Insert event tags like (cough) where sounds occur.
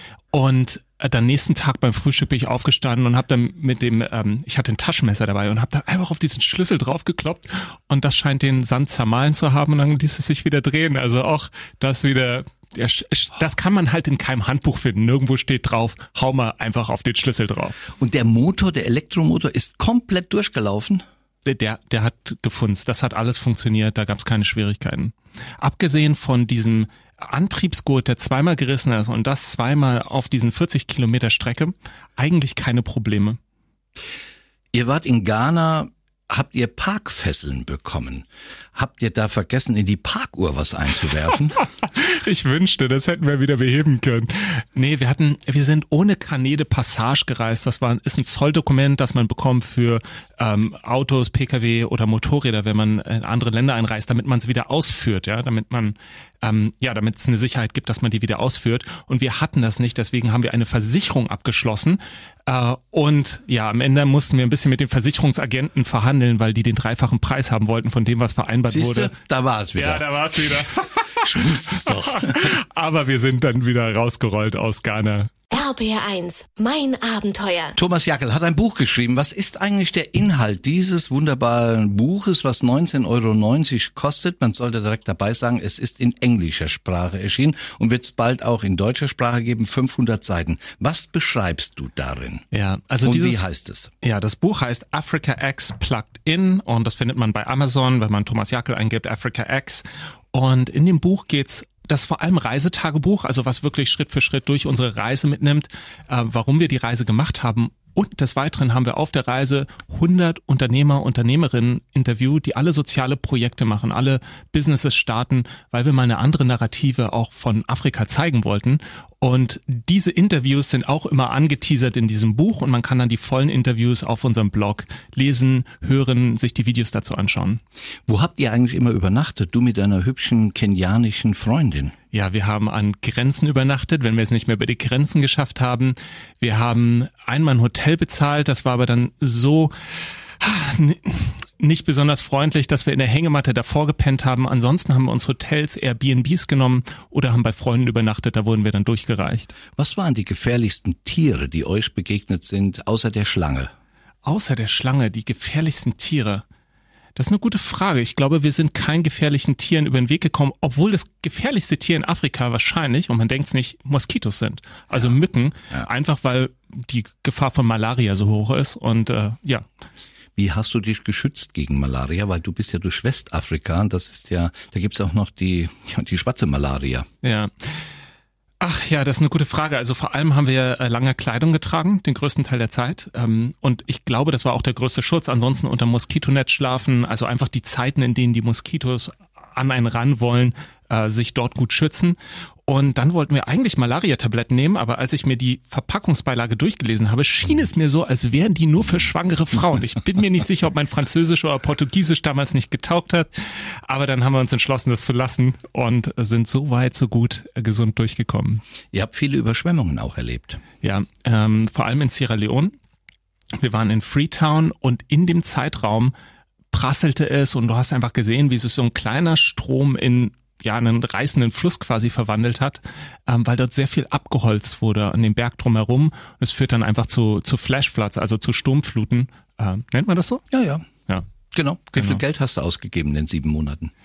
Und dann nächsten Tag beim Frühstück bin ich aufgestanden und habe dann mit dem, ähm, ich hatte ein Taschenmesser dabei und habe dann einfach auf diesen Schlüssel draufgekloppt und das scheint den Sand zermahlen zu haben und dann ließ es sich wieder drehen. Also auch das wieder, das kann man halt in keinem Handbuch finden. Nirgendwo steht drauf, hau mal einfach auf den Schlüssel drauf. Und der Motor, der Elektromotor ist komplett durchgelaufen? Der, der hat gefunzt. Das hat alles funktioniert. Da gab es keine Schwierigkeiten. Abgesehen von diesem Antriebsgurt, der zweimal gerissen ist und das zweimal auf diesen 40 Kilometer Strecke, eigentlich keine Probleme. Ihr wart in Ghana habt ihr Parkfesseln bekommen? Habt ihr da vergessen, in die Parkuhr was einzuwerfen? (laughs) ich wünschte, das hätten wir wieder beheben können. Nee, wir hatten, wir sind ohne Kanäle Passage gereist. Das war, ist ein Zolldokument, das man bekommt für ähm, Autos, Pkw oder Motorräder, wenn man in andere Länder einreist, damit man es wieder ausführt, ja, damit man ähm, ja, damit es eine Sicherheit gibt, dass man die wieder ausführt. Und wir hatten das nicht, deswegen haben wir eine Versicherung abgeschlossen. Äh, und ja, am Ende mussten wir ein bisschen mit den Versicherungsagenten verhandeln, weil die den dreifachen Preis haben wollten von dem, was vereinbart Siehste, wurde. Da war es wieder. Ja, da war es wieder. (laughs) ich wusste es doch. (laughs) Aber wir sind dann wieder rausgerollt aus Ghana. RBR1, mein Abenteuer. Thomas Jackel hat ein Buch geschrieben. Was ist eigentlich der Inhalt dieses wunderbaren Buches, was 19,90 Euro kostet? Man sollte direkt dabei sagen, es ist in englischer Sprache erschienen und wird es bald auch in deutscher Sprache geben, 500 Seiten. Was beschreibst du darin? Ja, also und dieses, wie heißt es? Ja, das Buch heißt Africa X Plugged In und das findet man bei Amazon, wenn man Thomas Jackel eingibt, Africa X. Und in dem Buch geht's das vor allem Reisetagebuch, also was wirklich Schritt für Schritt durch unsere Reise mitnimmt, äh, warum wir die Reise gemacht haben. Und des Weiteren haben wir auf der Reise 100 Unternehmer, Unternehmerinnen interviewt, die alle soziale Projekte machen, alle Businesses starten, weil wir mal eine andere Narrative auch von Afrika zeigen wollten. Und diese Interviews sind auch immer angeteasert in diesem Buch und man kann dann die vollen Interviews auf unserem Blog lesen, hören, sich die Videos dazu anschauen. Wo habt ihr eigentlich immer übernachtet? Du mit deiner hübschen kenianischen Freundin? Ja, wir haben an Grenzen übernachtet, wenn wir es nicht mehr über die Grenzen geschafft haben. Wir haben einmal ein Hotel bezahlt, das war aber dann so nicht besonders freundlich, dass wir in der Hängematte davor gepennt haben. Ansonsten haben wir uns Hotels, Airbnbs genommen oder haben bei Freunden übernachtet, da wurden wir dann durchgereicht. Was waren die gefährlichsten Tiere, die euch begegnet sind, außer der Schlange? Außer der Schlange, die gefährlichsten Tiere. Das ist eine gute Frage. Ich glaube, wir sind keinen gefährlichen Tieren über den Weg gekommen, obwohl das gefährlichste Tier in Afrika wahrscheinlich, und man denkt es nicht, Moskitos sind. Also ja. Mücken, ja. einfach weil die Gefahr von Malaria so hoch ist. Und äh, ja. Wie hast du dich geschützt gegen Malaria? Weil du bist ja durch Westafrika und das ist ja, da gibt's auch noch die, die schwarze Malaria. Ja. Ach ja, das ist eine gute Frage. Also vor allem haben wir äh, lange Kleidung getragen, den größten Teil der Zeit. Ähm, und ich glaube, das war auch der größte Schutz. Ansonsten unter Moskitonetz schlafen, also einfach die Zeiten, in denen die Moskitos an einen ran wollen, äh, sich dort gut schützen. Und dann wollten wir eigentlich Malaria-Tabletten nehmen, aber als ich mir die Verpackungsbeilage durchgelesen habe, schien es mir so, als wären die nur für schwangere Frauen. Ich bin mir nicht sicher, ob mein Französisch oder Portugiesisch damals nicht getaugt hat, aber dann haben wir uns entschlossen, das zu lassen und sind so weit, so gut gesund durchgekommen. Ihr habt viele Überschwemmungen auch erlebt. Ja, ähm, vor allem in Sierra Leone. Wir waren in Freetown und in dem Zeitraum prasselte es und du hast einfach gesehen, wie es so ein kleiner Strom in ja einen reißenden Fluss quasi verwandelt hat, ähm, weil dort sehr viel abgeholzt wurde an dem Berg drumherum. Und es führt dann einfach zu, zu Flashfloods, also zu Sturmfluten. Äh, nennt man das so? Ja, ja. Ja. Genau. Wie genau. viel Geld hast du ausgegeben in den sieben Monaten?